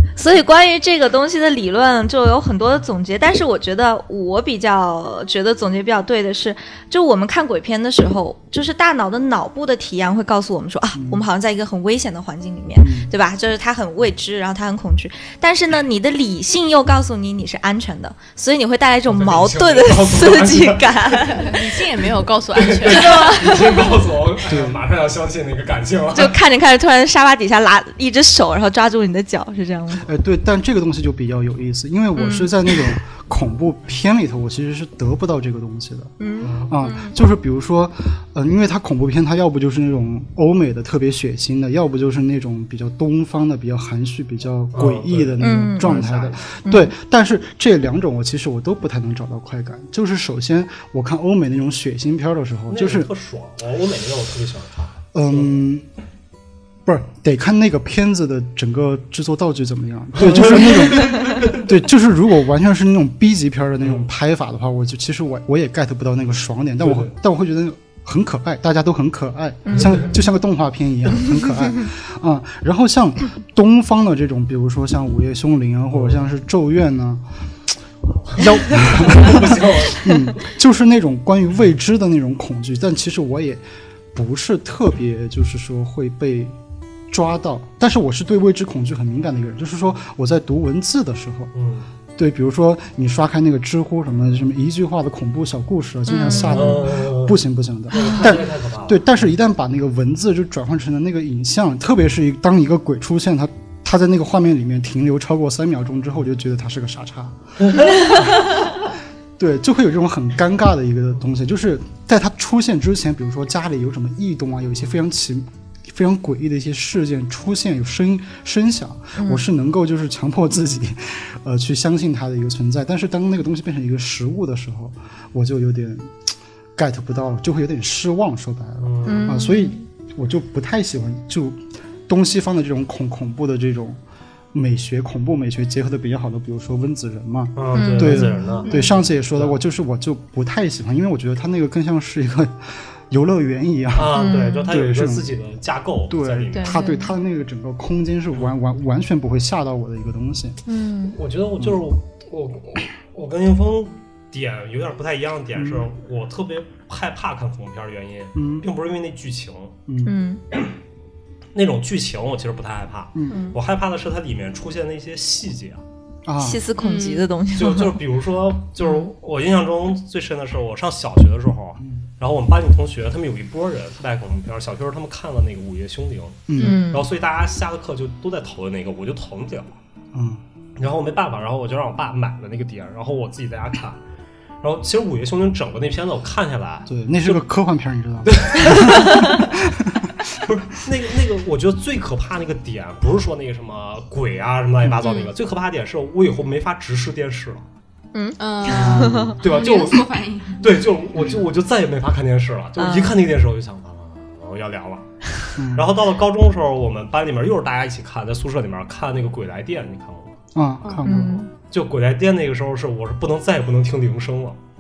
所以关于这个东西的理论就有很多的总结，但是我觉得我比较觉得总结比较对的是，就我们看鬼片的时候，就是大脑的脑部的体验会告诉我们说啊，嗯我们好像在一个很危险的环境里面，对吧？就是它很未知，然后它很恐惧，但是呢，嗯你的理性又告诉你你是安全的，所以你会带来一种矛盾的 刺激感，理性也没有告诉安全， 已经告诉我，哎呀 马上要相信那个感情了。就看着看着，突然沙发底下拉一只手，然后抓住你的脚，是这样吗？哎，对，但这个东西就比较有意思，因为我嗯是在那种恐怖片里头，我其实是得不到这个东西的。嗯啊，就是比如说，嗯、因为它恐怖片，它要不就是那种欧美的特别血腥的，要不就是那种比较东方的、比较含蓄、比较诡异的那嗯种状态的。嗯对，但是这两种我其实我都不太能找到快感。就是首先，我看欧美那种血腥片儿的时候，那就个是特爽，我我每一个我特别喜欢看。嗯，不是得看那个片子的整个制作道具怎么样。对，就是那种，对，就是如果完全是那种 B 级片儿的那种拍法的话，我就其实我我也 get 不到那个爽点，但我会对对但我会觉得。很可爱，大家都很可爱，像就像个动画片一样，很可爱啊、然后像东方的这种，比如说像《午夜凶铃》啊，或者像是《咒怨》呢，妖 不行，嗯，就是那种关于未知的那种恐惧，但其实我也不是特别，就是说会被抓到。但是我是对未知恐惧很敏感的一个人，就是说我在读文字的时候，嗯，对，比如说你刷开那个知乎什么什么一句话的恐怖小故事啊，经常吓得我、呃不，行不行的。但太可怕了。对，但是一旦把那个文字就转换成了那个影像，特别是一当一个鬼出现，它它在那个画面里面停留超过三秒钟之后，我就觉得他是个傻叉。对，就会有这种很尴尬的一个东西，就是在他出现之前，比如说家里有什么异动啊，有一些非常奇、非常诡异的一些事件出现，有声声响，我是能够就是强迫自己，呃，去相信它的一个存在。但是当那个东西变成一个实物的时候，我就有点 get 不到了，就会有点失望。说白了，嗯啊，所以我就不太喜欢就东西方的这种恐恐怖的这种美学，恐怖美学结合的比较好的，比如说温子仁嘛。嗯，对死人的。对，上次也说啊到过，就是我就不太喜欢，因为我觉得他那个更像是一个游乐园一样。啊，对，就它有一对个是自己的架构 在里对，面。他对他的那个整个空间是完完完全不会吓到我的一个东西。嗯我觉得我就是我，我我跟英峰点有点不太一样的点是，我特别害怕看恐怖片的原因，嗯并不是因为那剧情，嗯那种剧情我其实不太害怕，嗯我害怕的是它里面出现的一些细节，啊，细思恐极的东西，就就是比如说，就是我印象中最深的是我上小学的时候，啊然后我们班里同学他们有一波人特别爱看恐怖片儿，小学时候他们看了那个《午夜凶铃》，嗯嗯然后所以大家下了课就都在讨论那个，我就讨论不了。嗯然后我没办法，然后我就让我爸买了那个碟儿，然后我自己在家看。然后其实《午夜凶铃》整个那片子我看下来，对，那是个科幻片儿，你知道吗？不是那个那个，我觉得最可怕那个点不是说那个什么鬼啊什么乱七八糟那个，最可怕的点是我以后没法直视电视了， 嗯，对吧？就连锁反应，对，就我就我就再也没法看电视了，就一看那个电视我就想完了，完了我要凉了。嗯然后到了高中的时候，我们班里面又是大家一起看，在宿舍里面看那个《鬼来电》，你看过吗？啊，看过。嗯就《鬼来电》那个时候是我是不能再也不能听铃声了，